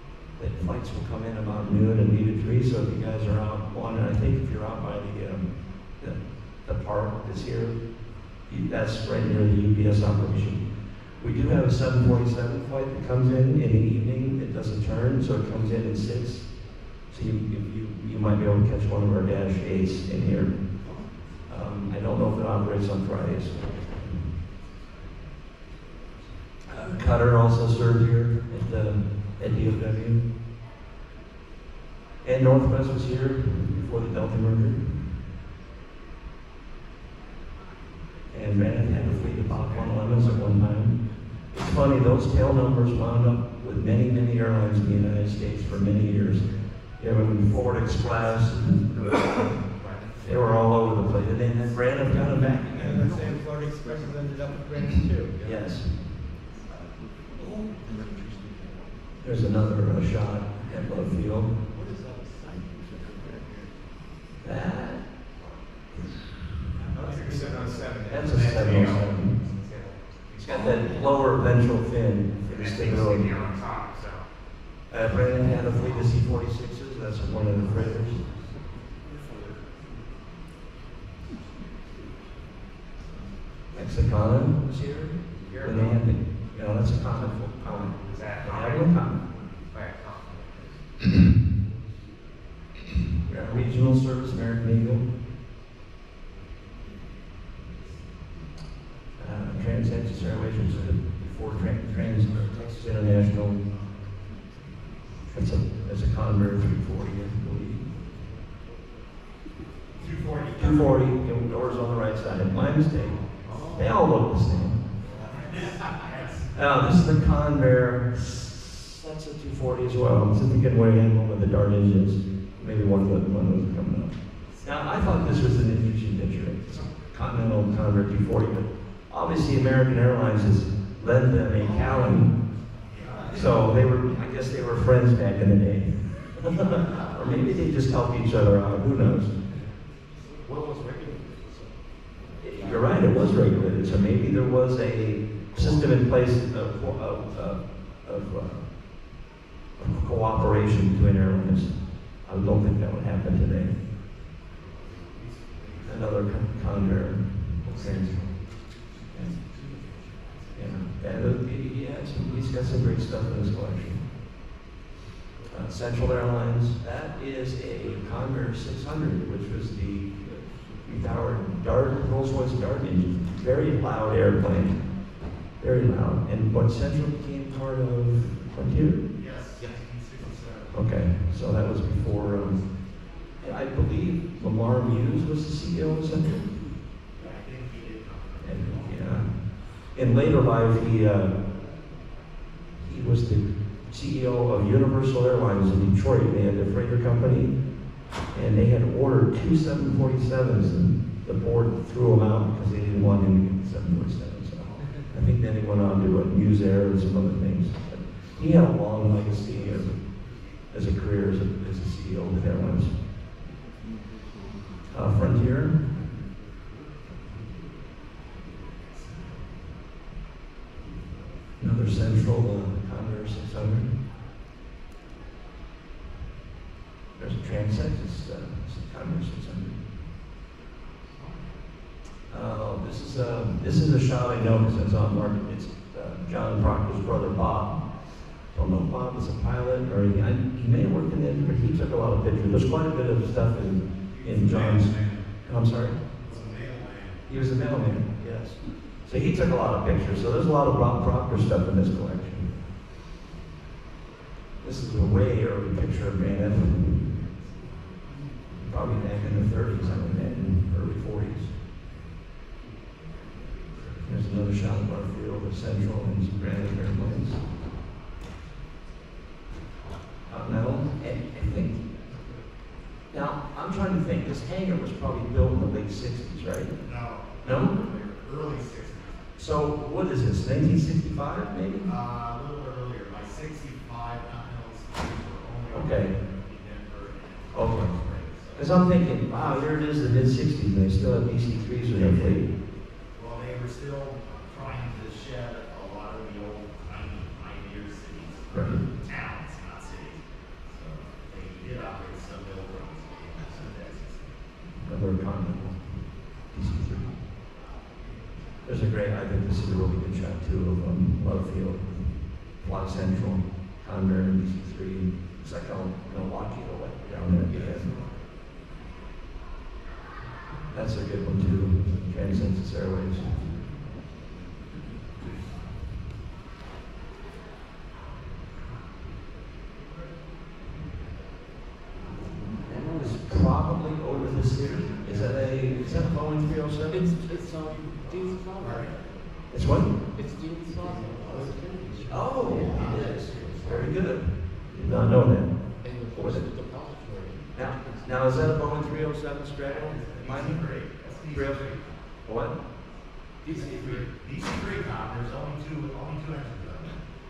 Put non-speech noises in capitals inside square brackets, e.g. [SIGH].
That flights will come in about noon and leave at three, so if you guys are out, one, and I think if you're out by the, um, the, the park that's here, that's right near the UPS operation. We do have a seven forty-seven flight that comes in in the evening, it doesn't turn, so it comes in at six. So you, you, you- you might be able to catch one of our dash eights in here. Um, I don't know if it operates on Fridays. Uh, Qatar also served here at the, at DFW. And Northwest was here before the Delta merger. And Braniff had a fleet of BAC 111s at one time. It's funny, those tail numbers wound up with many, many airlines in the United States for many years. You know, when Ford Express, they were all over the place. And then Braniff got them back And the same Florida Express ended up with Braniff too. Yes. There's another uh, shot at Love Field. That, seven. that's a seven oh seven. It's got that lower ventral fin for the stability. on top, so. Uh, Braniff had a fleet of C forty-sixes, that's one of the freighters. Mexicana was here. When they had the, you know, that's a common, common. Is that? They have one common. Right, common. We got Regional Service, American Eagle. Uh, Trans Texas Airways, which is before Trans, Trans Texas International. That's a, that's a Convair three forty, I believe. Two forty. Two forty, doors on the right side, my mistake. They all look the same. Now, this is the Convair, that's a two forty as well, it's a good way in one with the dart engines, maybe one of the, one of those coming up. Now, I thought this was an interesting picture, it's a Continental Convair two forty, but obviously American Airlines has lent them a Callan. So they were, I guess they were friends back in the day. [LAUGHS] or maybe they just helped each other out, who knows? What was regulated? You're right, it was regulated, so maybe there was a system in place of, of, of, of, uh, of cooperation between airlines. I don't think that would happen today. Another con- Convair. Yeah, yeah, the- he, had some, he's got some great stuff in his collection. Uh, Central Airlines, that is a Convair 600, which was the powered Dart, Rolls Royce Dart engine, very loud airplane, very loud. And what Central became part of Frontier? Yes, Yes. Okay, so that was before, um, I believe Lamar Muse was the CEO of Central. I think he did come. And, yeah, in later life, he, uh, he was the CEO of Universal Airlines in Detroit. They had a freighter company, and they had ordered two 747s, and the board threw them out because they didn't want him to get the 747s. So I think then he went on to uh, Muse Air and some other things. But he had a long legacy as a, as a career as a, as a CEO of airlines. Uh, Frontier, Central, uh, Convair 600. There's a Transect, it's, uh, it's a Convair 600. Uh, this is, uh, this is a shot I know because it's on market. It's, uh, John Proctor's brother Bob. I Don't know if Bob was a pilot or he, I, he may have worked in it, but he took a lot of pictures. There's quite a bit of stuff in, in John's. I'm sorry? Was a mailman. He was a mailman, yes. So he took a lot of pictures, so there's a lot of Bob Proctor stuff in this collection. This is a way early picture of Van Effen. Probably back in the thirties, I would imagine, early forties. There's another shot of our field of Central and some Granite airplanes. Continental, and I think, now, I'm trying to think, this hangar was probably built in the late sixties, right? No. No? Early sixties. So what is this, 1965 maybe? Uh, a little bit earlier, by sixty-five, Continentals were only. Okay. in Denver Okay. Because I'm thinking, wow, here it is, the mid 60s, and they still have DC-3s in their fleet. Well, they were still trying to shed a lot of the old tiny pioneer cities. Right. Towns, not cities. So they did operate some railroads in some Texas. Another Continental, DC-3. There's a great, I think this is a really good shot too of um, Love Field, Plot Central, Convair, and DC-3. It's like a Milwaukee or like down there at the end. That's a good one too, Trans Texas Airways. That one is probably over this Is that a, is that a Boeing 307? It's, it's, um, Dealey Plaza. It's what? It's Dealey Plaza. Oh, it is. Very good. Did not know that. And the What was horse it? depository. Now, now is that a Boeing 307 Straddle? DC three, that's DC Real- three. Oh oh what? DC three, DC three con, there's only two, only two engines on it.